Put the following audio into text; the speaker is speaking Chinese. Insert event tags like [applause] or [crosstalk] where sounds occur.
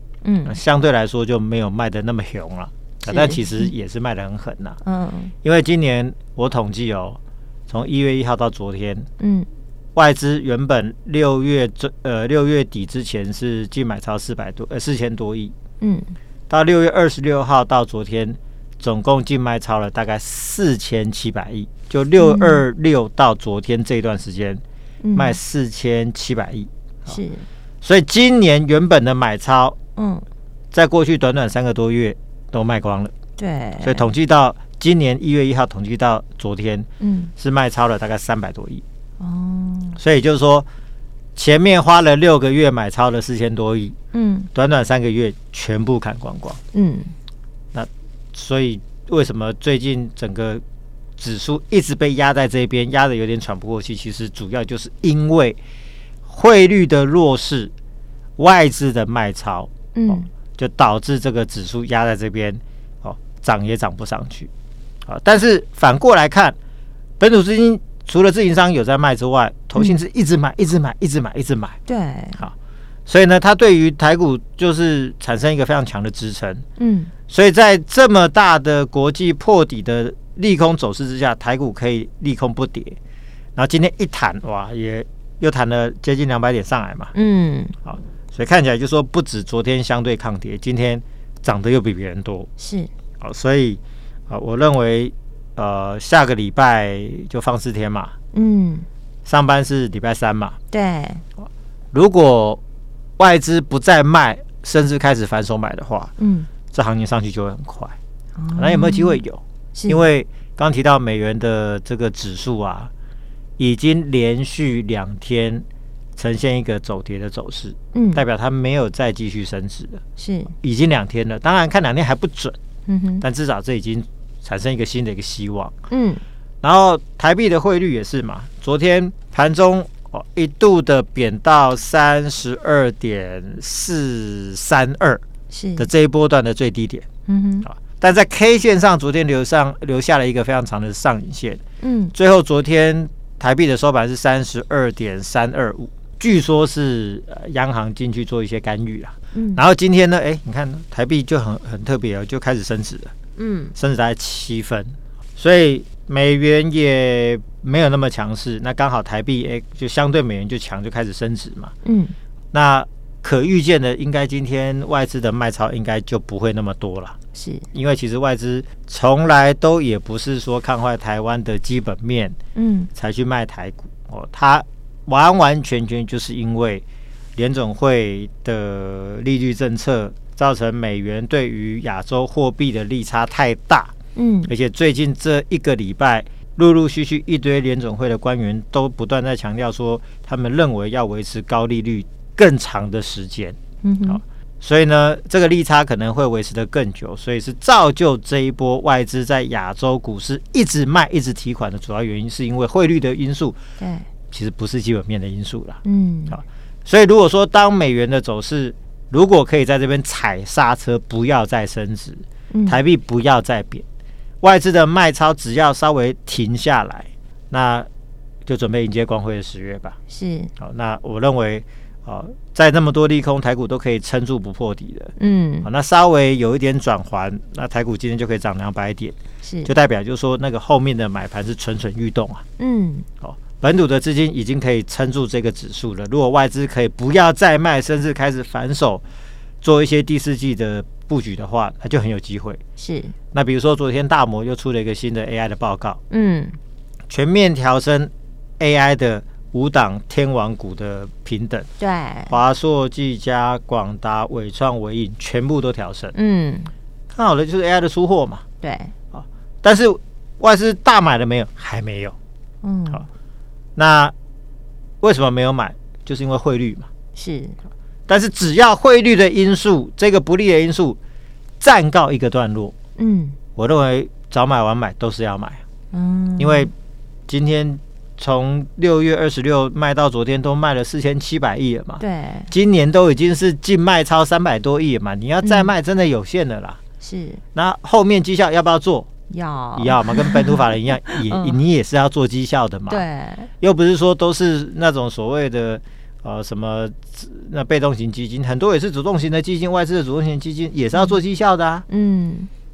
那嗯相对来说就没有卖的那么凶了、是啊。但其实也是卖的很狠呐、嗯因为今年我统计哦，从一月一号到昨天，嗯，外资原本六月这呃六月底之前是净买超四百多呃四千多亿，嗯，到六月二十六号到昨天，总共净卖超了大概四千七百亿，就六二六到昨天这一段时间、嗯卖四千七百亿，是，所以今年原本的买超嗯，在过去短短三个多月都卖光了，对，所以统计到今年一月一号统计到昨天嗯是卖超了大概三百多亿。哦，所以就是说，前面花了六个月买超了四千多亿，嗯短短三个月全部砍光光。嗯所以为什么最近整个指数一直被压在这边，压的有点喘不过气？其实主要就是因为汇率的弱势，外资的卖超，嗯就导致这个指数压在这边，哦，涨也涨不上去。啊，但是反过来看，本土资金除了自营商有在卖之外，投信是一直买，一直买，一直买，一直买。对，所以呢，它对于台股就是产生一个非常强的支撑。嗯，所以在这么大的国际破底的利空走势之下，台股可以利空不跌。然后今天一弹，哇，也又弹了接近两百点上来嘛，嗯，所以看起来就说不止昨天相对抗跌，今天涨得又比别人多。是，好、所以啊、我认为呃，下个礼拜就放四天嘛，嗯，上班是礼拜三嘛。对，如果外资不再卖，甚至开始反手买的话，嗯，这行情上去就会很快。哦那有没有机会有？是因为刚提到美元的这个指数啊，已经连续两天呈现一个走跌的走势，嗯代表它没有再继续升值了，是，已经两天了。当然看两天还不准，嗯哼，但至少这已经产生一个新的一个希望。嗯，然后台币的汇率也是嘛，昨天盘中哦一度的贬到三十二点四三二是的，这一波段的最低点。嗯哼，啊，但在 K 线上昨天留上留下了一个非常长的上影线，嗯，最后昨天台币的收盘是三十二点三二五，据说是、呃、央行进去做一些干预啦。嗯然后今天呢，哎，你看台币就很很特别哦，就开始升值了，嗯，升值大概七分，所以美元也没有那么强势，那刚好台币哎就相对美元就强，就开始升值嘛。嗯，那可预见的，应该今天外资的卖超应该就不会那么多了。是，因为其实外资从来都也不是说看坏台湾的基本面嗯，才去卖台股哦，它完完全全就是因为联总会的利率政策造成美元对于亚洲货币的利差太大，嗯，而且最近这一个礼拜。陆陆续续一堆联总会的官员都不断在强调说，他们认为要维持高利率更长的时间。嗯哼好，所以呢，这个利差可能会维持的更久，所以是造就这一波外资在亚洲股市一直卖、一直提款的主要原因，是因为汇率的因素，对，其实不是基本面的因素啦。嗯，好所以如果说当美元的走势如果可以在这边踩刹车，不要再升值，嗯台币不要再贬，外资的卖超只要稍微停下来，那就准备迎接光辉的十月吧。是，好，那我认为，啊，在那么多利空，台股都可以撑住不破底的。嗯好，，那稍微有一点转环，那台股今天就可以涨两百点，是就，代表就是说那个后面的买盘是蠢蠢欲动啊。嗯，哦，本土的资金已经可以撑住这个指数了。如果外资可以不要再卖，甚至开始反手做一些第四季的布局的话，那就很有机会。是，那比如说昨天大摩又出了一个新的 AI 的报告，嗯，全面调升 AI 的五档天王股的平等，对，华硕、技嘉、广达、伟创、伟影全部都调升。嗯，看好的就是 AI 的出货嘛。对，但是外资大买了没有？还没有。嗯，好那为什么没有买？就是因为汇率嘛。是，但是只要汇率的因素，这个不利的因素暂告一个段落，嗯，我认为早买晚买都是要买，嗯，因为今天从六月二十六卖到昨天都卖了四千七百亿了嘛。对，今年都已经是净卖超三百多亿了嘛，你要再嗯卖真的有限的啦。是那后面绩效要不要做？要要嘛，跟本土法 [laughs] 人一样，也、哦嗯你也是要做绩效的嘛。对，又不是说都是那种所谓的呃什么那被动型基金，很多也是主动型的基金，外资的主动型基金也是要做绩效的啊。嗯，